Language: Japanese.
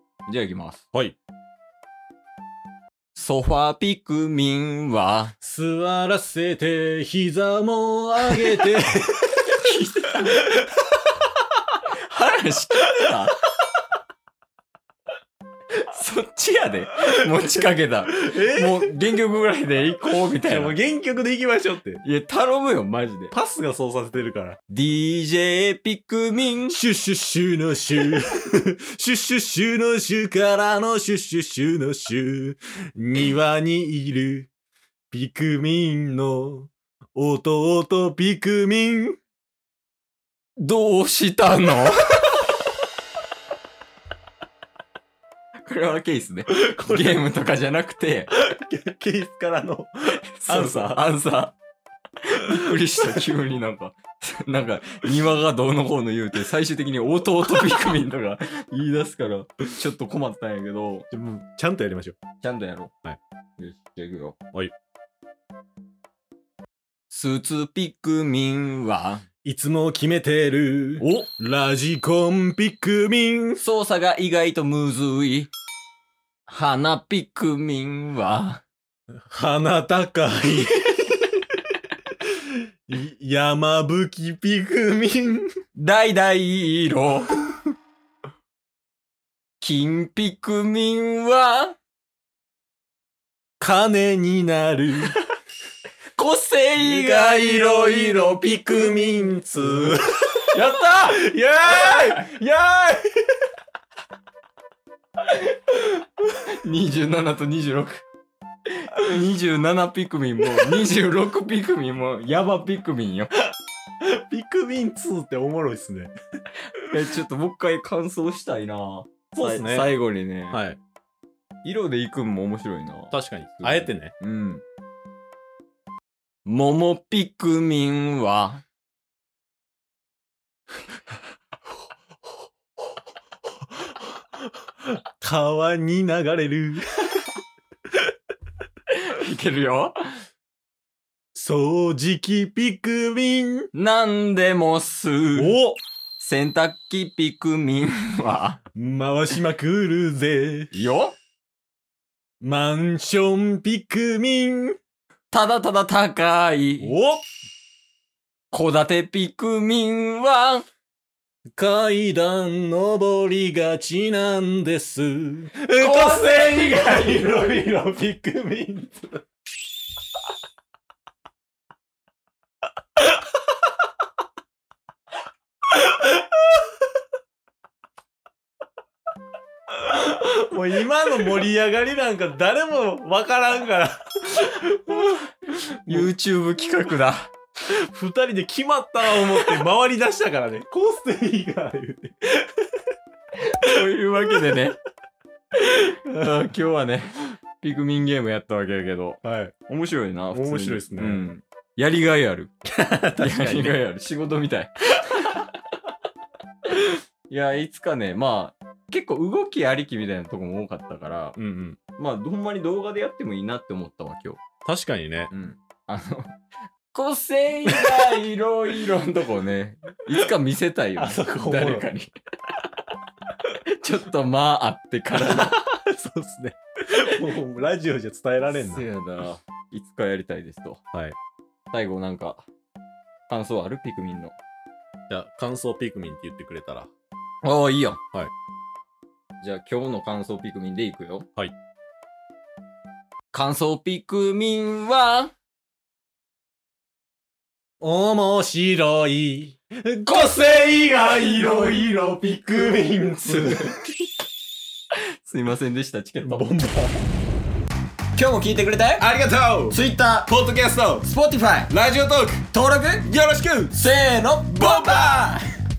でじゃあ行きます。はい。ソファピクミンは、座らせて、膝も上げて。話聞いてたそっちやで。持ちかけた。 えもう原曲ぐらいで行こうみたいな。い原曲で行きましょうって。や、頼むよ、マジで。パスがそうさせてるから。 DJ ピクミン。シュッシュッシュのシュ。 シュッシュッシュのシュからのシュッシュッシュのシュ。庭にいるピクミンの弟ピクミン。どうしたのこれはケースね。こゲれ、ームとかじゃなくて、ケースからの。アンサー、アンサー。びっくりした、急になんか。 なんか、庭がどうのこうの言うて、最終的に弟ピクミンとか 言い出すから、ちょっと困ったんやけど、ちょもうちゃんとやりましょう。ちゃんとやろう。はい。よし、じゃあいくよ。はい。スーツピクミンは、いつも決めてる。おラジコンピクミン。操作が意外とむずい。花ピクミンは、鼻高い。い 山吹ピクミン。大々色。金ピクミンは、金になる。個性がいろいろピクミン2。やったイェーイイェーイ27と26。27ピクミンも26ピクミンもヤバピクミンよ。ピクミン2っておもろいっすね。え、ちょっともう一回感想したいなそうっすねさい最後にね、はい。色でいくんも面白いな確かに。あえてね。うん。桃ピクミンは、川に流れる。いけるよ。掃除機ピクミン。なんでもす。お洗濯機ピクミンは、回しまくるぜ。よマンションピクミン。ただただ高い。お戸建てピクミンは、階段登りがちなんです。個性がいろいろピクミン。もう今の盛り上がりなんか誰もわからんから、 YouTube 企画だ。二人で決まったわ思って回り出したからね。コースでいいから言うて。というわけでね。あー今日はね、ピクミンゲームやったわけやけど、 はい。面白いな、普通に面白いっすねうん。やりがいある。 確かにねやりがいある。仕事みたい。 いや、いつかね、まあ、結構動きありきみたいなとこも多かったから、うんうん。まあ、ほんまに動画でやってもいいなって思ったわ、今日。確かにね。うん。あの、個性がいろいろのとこね、いつか見せたいよ、ねあそこおもろい誰かに。 ちょっとまああってからの そうっすね。もうラジオじゃ伝えられんなせ。やな。いつかやりたいですと。はい。最後なんか、感想あるピクミンの。じゃあ、感想ピクミンって言ってくれたら。ああ、いいやん。はい。じゃあ今日の感想ピクミンでいくよ。はい。感想ピクミンは、面白い。個性がいろいろピクミン2。 すいませんでした、チケッボト。ンバー。今日も聞いてくれてありがとう Twitter、ポッドキャスト、 Spotify、ラジオトーク、登録、よろしくせーの、ボンバー